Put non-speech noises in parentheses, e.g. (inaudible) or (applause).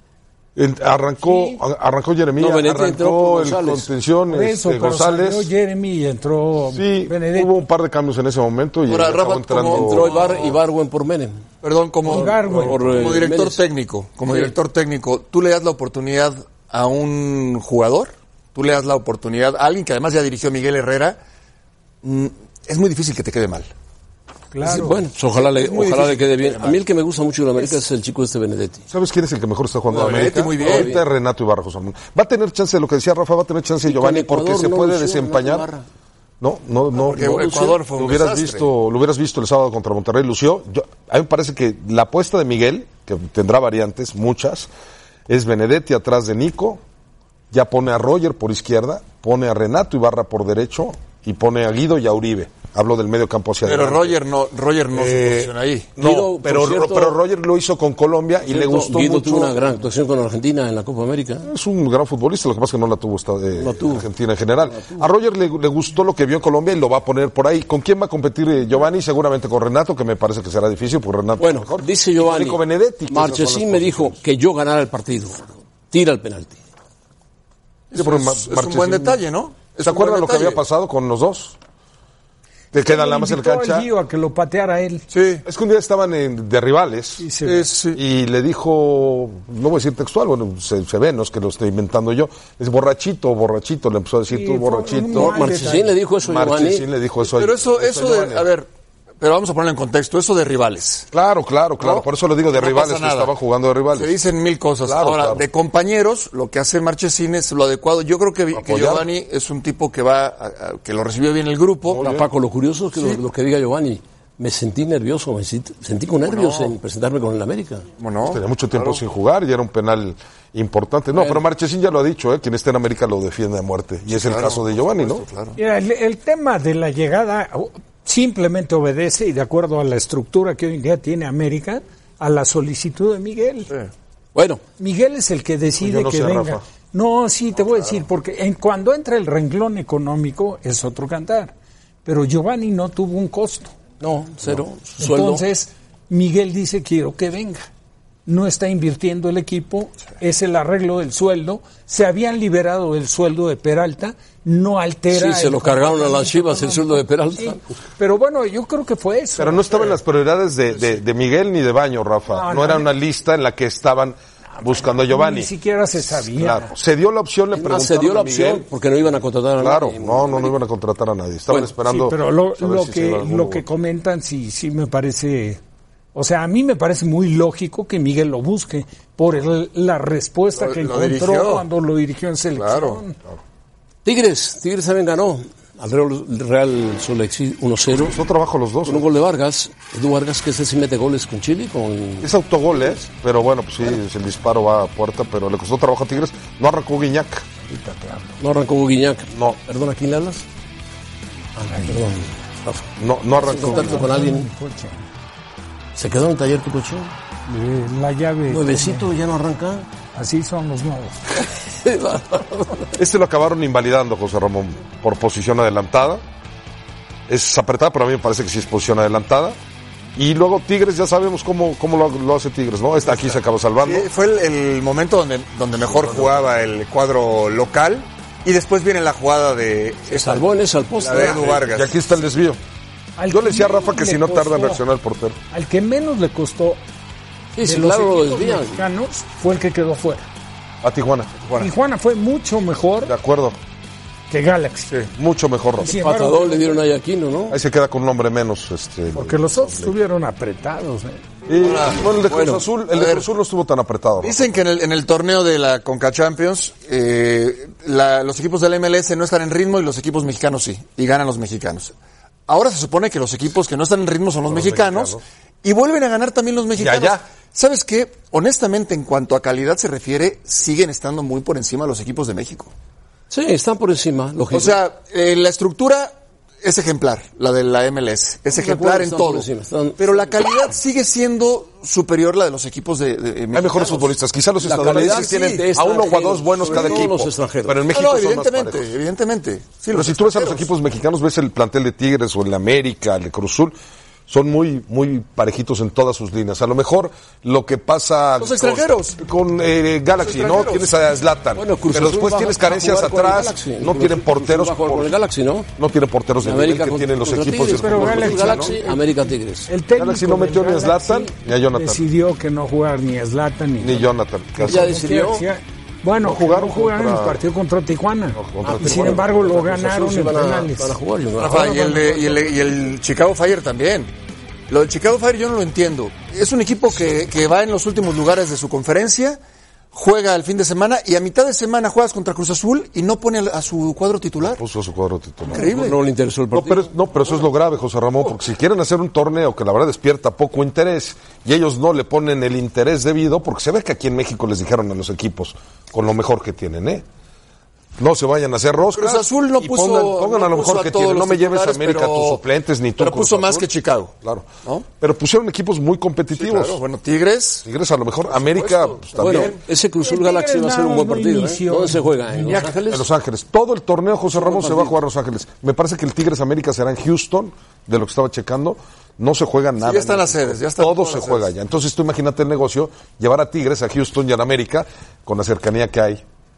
El- arrancó, a- arrancó Jeremy, No, Benetti entró arrancó por el González. contención Por eso, este, pero González. salió Jeremy y entró Sí, Benedetti. hubo un par de cambios en ese momento y Ahora, acabó Rabat, ¿cómo entrando. Entró Ibar, Ibarwen por Menem. Ah. Perdón, como, Ibargüen. como Por, eh, director Méndez. técnico, como director técnico, ¿tú le das la oportunidad a un jugador? ¿Tú le das la oportunidad a alguien que además ya dirigió Miguel Herrera? Mm, es muy difícil que te quede mal. Sí, Claro. Bueno, pues ojalá, le, muy ojalá le difícil quede bien. A mí el que me gusta mucho de la América es el chico este Benedetti. ¿Sabes quién es el que mejor está jugando No, en América? Benedetti, muy bien. Ahorita es Renato Ibarra José Ramón. Va a tener chance, lo que decía Rafa, va a tener chance con Giovanni Ecuador porque se no puede lució desempañar. Renato Ibarra. No, no, Ah, no. porque no, Ecuador fue un lo hubieras desastre. visto, lo hubieras visto el sábado contra Monterrey, Lucio. Yo- a mí me parece que la apuesta de Miguel, que tendrá variantes, muchas, es Benedetti atrás de Nico, ya pone a Roger por izquierda, pone a Renato Ibarra por derecho y pone a Guido y a Uribe. Hablo del medio campo hacia Pero adelante. Roger no, Roger Eh, no se posiciona ahí. No, Guido, pero, por cierto- pero Roger lo hizo con Colombia y le Guido- gustó Guido mucho. tuvo una gran actuación con Argentina en la Copa América. Es un gran futbolista, lo que pasa es que no la tuvo, esta, eh, No tuvo. Argentina en general. A Roger le, le gustó lo que vio en Colombia y lo va a poner por ahí. ¿Con quién va a competir eh, Giovanni? Seguramente con Renato, que me parece que será difícil, porque Renato Bueno, es mejor. dice Y Giovanni. Nico Benedetti. que esas Marchesín son me las dijo posiciones. que yo ganara el partido. Tira el penalti. Sí, porque Es- Ma- es un Marchesín- buen detalle, ¿no? Es ¿Se un buen acuerdan lo que detalle. había pasado con los dos? Te quedan la más en la Invitó al cancha. Gio a que lo pateara él. Sí. Es que un día estaban en- de rivales. Y se- Sí, sí. Y le dijo, no voy a decir textual, bueno, se, se ve, no es que lo estoy inventando yo, es borrachito, borrachito, le empezó a decir Sí, tú, fue borrachito. un mal Marchesín detalle. le dijo eso a Giovanni. Marchesín le dijo eso a- Pero eso, eso Giovanni. de, a ver, pero vamos a ponerlo en contexto, eso de rivales. Claro, claro, claro, ¿no? por eso lo digo de No rivales, pasa que nada. estaban jugando de rivales. Se dicen mil cosas. Claro, Ahora, claro. de compañeros, lo que hace Marchesín es lo adecuado. Yo creo que, que Apoyar. Giovanni es un tipo que va, a- a- que lo recibió bien el grupo. Ahora, Paco, lo curioso es que lo, lo que diga Giovanni, me sentí nervioso, me sentí, sentí con nervios en presentarme con el América. Bueno, Tenía mucho tiempo sin jugar y era un penal importante. No, pero Marchesín ya lo ha dicho, ¿eh? quien esté en América lo defiende a muerte. Y es el caso de Giovanni, ¿no? Mira, el, el tema de la llegada o- simplemente obedece, y de acuerdo a la estructura que hoy en día tiene América, a la solicitud de Miguel. Bueno, Miguel es el que decide Yo no que sé, venga. Rafa. No, sí, te voy a decir, porque en, cuando entra el renglón económico es otro cantar. Pero Giovanni no tuvo un costo. no, cero, su sueldo. Entonces, Miguel dice, quiero que venga. No está invirtiendo el equipo, es el arreglo del sueldo. Se habían liberado del sueldo de Peralta, no altera. Sí, se el lo cargaron a las Chivas el comportamiento sueldo de Peralta. económico. Sí, pero bueno, yo creo que fue eso. Pero no estaban las prioridades de, de- de Miguel ni de Baño, Rafa. No, No no, era no. una lista en la que estaban buscando a Giovanni. Ni siquiera se sabía. Claro, se dio la opción, le Es más, preguntaron Ah, se dio la a Miguel. opción porque no iban a contratar a Claro, nadie. no, no, no iban a contratar a nadie. Estaban Bueno, esperando. Sí, pero lo, saber lo si se que, iba a algún lo lugar. que comentan sí, sí me parece... O sea, a mí me parece muy lógico que Miguel lo busque por el- la respuesta Lo- que lo encontró dirigió. cuando lo dirigió en selección. Tigres, Tigres también ganó al Real, Real Solexi 1-0. No trabajo los dos. ¿eh? Con un gol de Vargas, Edu Vargas, que ese sí mete goles con Chile, con Es autogol, ¿eh? Pero bueno, pues sí, el disparo va a puerta, pero le costó trabajo a Tigres. No arrancó Guiñac. No arrancó Guiñac. No. Perdona, ¿quién le hablas? Ah, perdón. Rafa. No, no arrancó. Contacto con alguien. Se quedó en el taller Cucucho. Eh, La llave... Nuevecito, ya no arranca. Así son los nuevos. (laughs) Este lo acabaron invalidando, José Ramón, por posición adelantada. Es apretada, pero a mí me parece que sí es posición adelantada. Y luego Tigres, ya sabemos cómo, cómo lo, lo hace Tigres, ¿no? Esta aquí se acabó salvando. Eh, Fue el, el momento donde, donde mejor jugaba el cuadro local y después viene la jugada de esa- Salvó en esa al poste. la de Edu Y Vargas. aquí está el desvío. Al Yo que le decía a menos Rafa que le si no tarda en costó- reaccionar el portero. Al que menos le costó Sí, sí, de los claro, lo equipos desvían. mexicanos fue el que quedó fuera. A Tijuana. Bueno. Tijuana fue mucho mejor De acuerdo. que Galaxy. Mucho mejor, Rafa. Sin embargo, Patadón le dieron a Aquino, ¿no? Ahí se queda con un hombre menos. Este, Porque los otros estuvieron apretados. ¿eh? Y, bueno, el de Cruz Bueno, Azul, el de Cruz Azul no estuvo tan apretado. Rafa. Dicen que en el, en el torneo de la Conca Champions eh, la- los equipos del MLS no están en ritmo y los equipos mexicanos sí, y ganan los mexicanos. Ahora se supone que los equipos que no están en ritmo son los, mexicanos, y vuelven a ganar también los mexicanos. allá. ¿Sabes qué? Honestamente, en cuanto a calidad se refiere, siguen estando muy por encima los equipos de México. Sí, están por encima, lógico. O sea, eh, la estructura es ejemplar, la de la MLS. Es de ejemplar acuerdo, en están todo. por encima, están- Pero la calidad sigue siendo superior la de los equipos de, de- de Hay mexicanos. mejores futbolistas. Quizá los La estadounidenses calidad, sí, tienen de a uno o a dos extranjeros, buenos sobre cada todo equipo. los extranjeros. Pero Ah, en No, México no, son más evidentemente, parejos. evidentemente. Sí, Pero los si tú ves a los extranjeros. equipos mexicanos, ves el plantel de Tigres o el América, el de Cruz Azul, son muy, muy parejitos en todas sus líneas. A lo mejor lo que pasa Los Ah, con- extranjeros. con, eh, Galaxy, Los ¿no? extranjeros. Tienes a Zlatan, Bueno, Cruz pero Azul después va a- tienes va a carencias jugar con el atrás, Galaxy. no Cruz tienen Azul va a porteros, jugar con el Galaxy, ¿no? no tienen porteros de nivel que contra- tienen los contra equipos. Tigres, de pero los Galaxy, mexicanos. Galaxy, América Tigres. El técnico Galaxy no del metió ni a Galaxy Zlatan ni a Jonathan. Decidió que no jugar ni a Zlatan ni, Ni Jonathan. ¿qué hace? Ya decidió. García. Bueno, No jugaron jugaron, jugaron contra- el partido contra Tijuana. contra y sin Tijuana. embargo lo Cruz Azul ganaron sí en van a- penales. van a jugar, yo no- Rafa, y el, de- y, el, y el Chicago Fire también. Lo del Chicago Fire yo no lo entiendo. Es un equipo que, que va en los últimos lugares de su conferencia, juega el fin de semana y a mitad de semana juegas contra Cruz Azul y no pone al- a su cuadro titular. Puso su cuadro titular. Increíble. No le interesó el No partido. pero, es- no, pero eso es lo grave, José Ramón, porque si quieren hacer un torneo que la verdad despierta poco interés y ellos no le ponen el interés debido, porque se ve que aquí en México les dijeron a los equipos con lo mejor que tienen, ¿eh? No se vayan a hacer roscas. Cruz Azul no y puso- pongan, pongan no a lo puso mejor a que todos tienen. No los me lleves a titulares, América pero- tus suplentes ni tú. pero Cruz puso más Azul. que Chicago. Claro. ¿No? Pero pusieron equipos muy competitivos. Claro, bueno, Tigres. Tigres, a lo mejor América pues, también. Bueno, ese Cruz El Azul Tigres Galaxy va a ser nada un buen más no partido. ¿eh? inició. ¿Dónde se juega? ¿En Los Ángeles? En Los Ángeles. Todo el torneo, José Ramón, se va a jugar en Los Ángeles. Me parece que el Tigres América será en Houston, de lo que estaba checando. No se juega nada. ya están en las México. sedes, ya están Todo todas se las juega sedes. ya. Entonces tú imagínate el negocio, llevar a Tigres a Houston y a la América, con la cercanía que hay